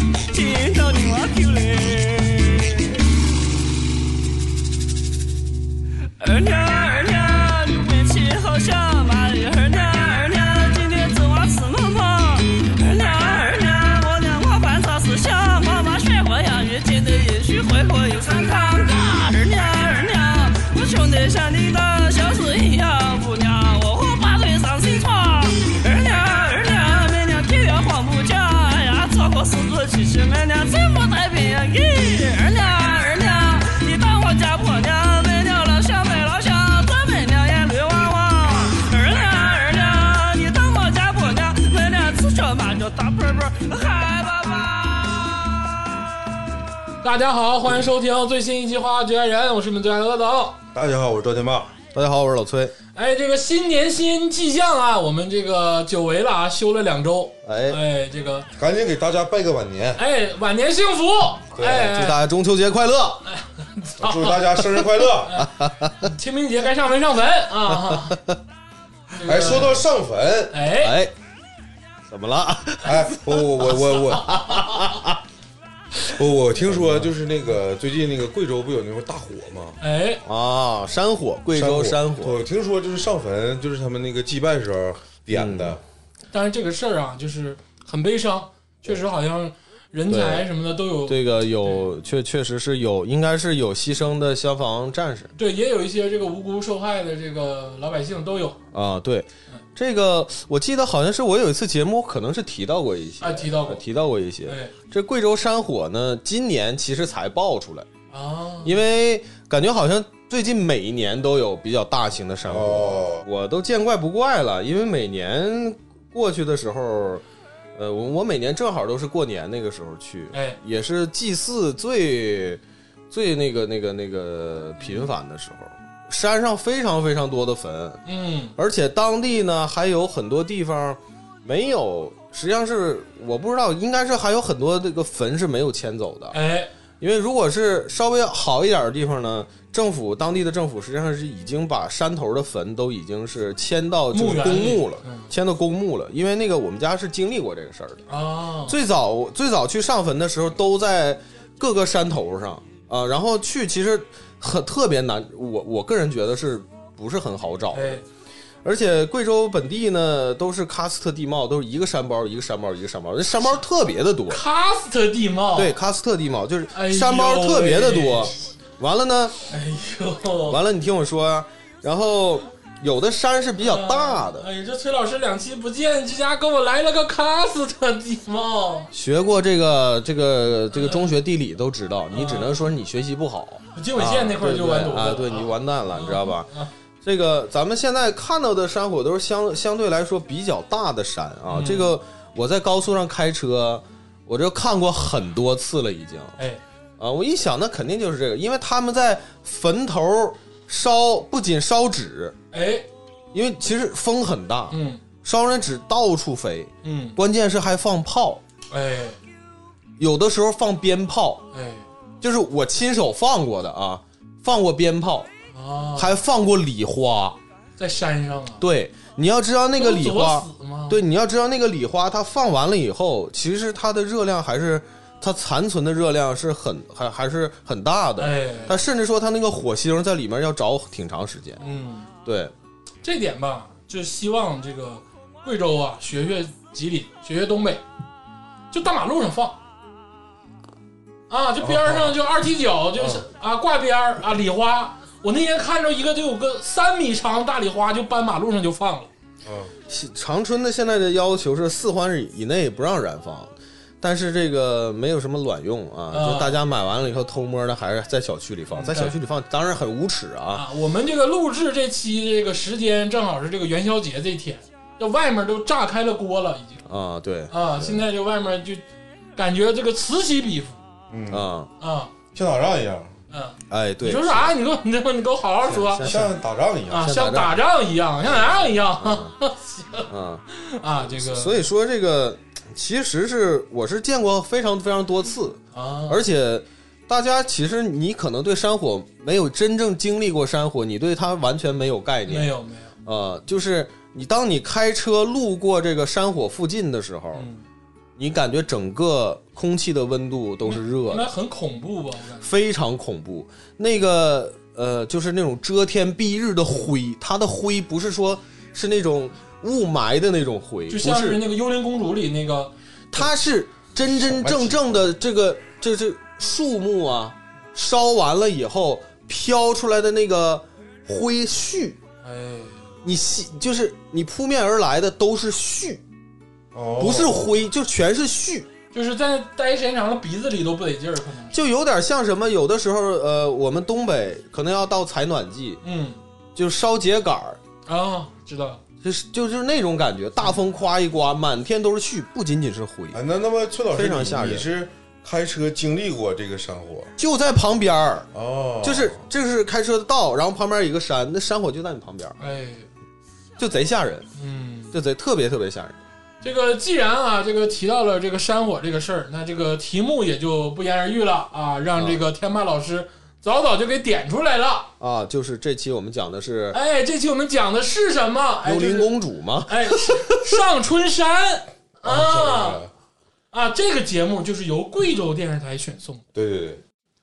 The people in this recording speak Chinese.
其实俺俩幸福太平洋。咦，二娘二娘，你当我家婆娘，卖掉了小卖老乡，做媚娘也绿汪汪。二娘二娘，你当我家婆娘，俺俩吃着嘛叫大盆盆，嗨爸爸。大家好，欢迎收听最新一期《花花局爱人》，我是你们最爱的阿总。大家好，我是赵天霸。大家好，我是老崔。哎，这个新年新气象啊，我们这个久违了啊，休了两周。哎哎，这个赶紧给大家拜个晚年，哎，晚年幸福。对哎，祝大家中秋节快乐！ 祝大家生日快乐！ 清明节该上坟上坟啊。这个哎，说到上坟，哎，哎，怎么 了？哎，我我我我我，我我听说就是那个最近那个贵州不有那种大火吗？哎，啊，山火，贵州山火，我听说就是上坟，就是他们那个祭拜时候点的，但是这个事儿啊，就是很悲伤，确实好像人才什么的都有，这个有确确实是有，应该是有牺牲的消防战士对，也有一些这个无辜受害的这个老百姓都有啊。对，这个我记得好像是我有一次节目可能是提到过一些，啊，提到过，提到过一些。对这贵州山火呢，今年其实才爆出来，啊，因为感觉好像最近每一年都有比较大型的山火。哦，我都见怪不怪了，因为每年过去的时候，呃，我我每年正好都是过年那个时候去，哎也是祭祀最最那个那个那个频繁的时候，山上非常非常多的坟，嗯而且当地呢还有很多地方没有，实际上是我不知道，应该是还有很多这个坟是没有迁走的，哎因为如果是稍微好一点的地方呢，政府当地的政府实际上是已经把山头的坟都已经是迁到就墓是园公里墓了嗯，迁到公墓了。因为那个我们家是经历过这个事儿的。啊，最早最早去上坟的时候，都在各个山头上啊，然后去其实很特别难，我我个人觉得是不是很好找的。哎而且贵州本地呢都是喀斯特地貌，都是一个山包一个山包一个山包，那山包特别的多。喀斯特地貌，对，，喀斯特地貌就是哎呦哎山包特别的多喂。完了呢，哎呦，完了你听我说啊，然后有的山是比较大的，哎呀，这崔老师两期不见，这家给我来了个喀斯特地貌，学过这个这个这个中学地理都知道，你只能说你学习不好。经纬线那块儿就完犊子了啊，对你完蛋了，你知道吧啊？这个咱们现在看到的山火都是相相对来说比较大的山嗯啊。这个我在高速上开车，我这看过很多次了，已经。哎啊，我一想，那肯定就是这个，因为他们在坟头烧，不仅烧纸，哎，因为其实风很大，嗯烧人纸到处飞，嗯，关键是还放炮，哎有的时候放鞭炮，哎就是我亲手放过的啊，放过鞭炮，啊，还放过礼花。在山上啊，对，你要知道那个礼花都作死吗，对，你要知道那个礼花，它放完了以后，其实它的热量还是它残存的热量是很还还是很大的。哎他甚至说他那个火星在里面要着挺长时间。嗯，对，这点吧，就希望这个贵州啊，学学吉林，学学东北，就大马路上放。啊，就边儿哦上就二踢脚，就是啊挂边儿啊礼花。我那天看着一个就有个三米长大礼花，就搬马路上就放了。嗯，西长春的现在的要求是四环以内不让燃放，但是这个没有什么卵用啊，啊就大家买完了以后偷摸的还是在小区里放，在小区里放当然很无耻啊。啊，我们这个录制这期这个时间正好是这个元宵节这天，这外面都炸开了锅了，已经啊，对，啊，现在这外面就感觉这个此起彼伏啊，啊，像打仗一样，嗯，哎，对，你说啥？你给我，你给我，你给我好好说像像打仗一样。啊，像像打打嗯仗一样，像打仗一样 啊，啊，这个所以说这个其实是我是见过非常非常多次，啊，而且大家其实你可能对山火没有真正经历过山火，你对它完全没有概念没。有没有，呃，就是你当你开车路过这个山火附近的时候，嗯，你感觉整个空气的温度都是热那的，很恐怖吧？我感觉非常恐怖。那个呃，就是那种遮天蔽日的灰，它的灰不是说是那种雾霾的那种灰，就不像是是，那个《幽灵公主》里那个它是真真正正的这个这这树木啊，烧完了以后飘出来的那个灰絮，哎。你吸就是你扑面而来的都是絮。哦不是灰，就全是絮。就是在待时间长了，鼻子里都不得劲儿，可能是。就有点像什么，有的时候呃，我们东北可能要到采暖季，嗯就烧秸秆儿，啊，知道了。就是就是那种感觉，大风夸一刮，满天都是絮，不仅仅是灰，啊，那那么崔老师，非常你吓人你是开车经历过这个山火就在旁边儿，哦？就是这是开车的道，然后旁边有一个山，那山火就在你旁边儿，哎，就贼吓人，嗯，就贼特别特别吓人。这个既然啊，这个提到了这个山火这个事儿，那这个题目也就不言而喻了啊，让这个天霸老师早早就给点出来了。啊，就是这期我们讲的是哎，这期我们讲的是什么？哎，幽灵就是公主吗？哎，是上春 山啊知道啊了啊！这个节目就是由贵州电视台选送的。对对对，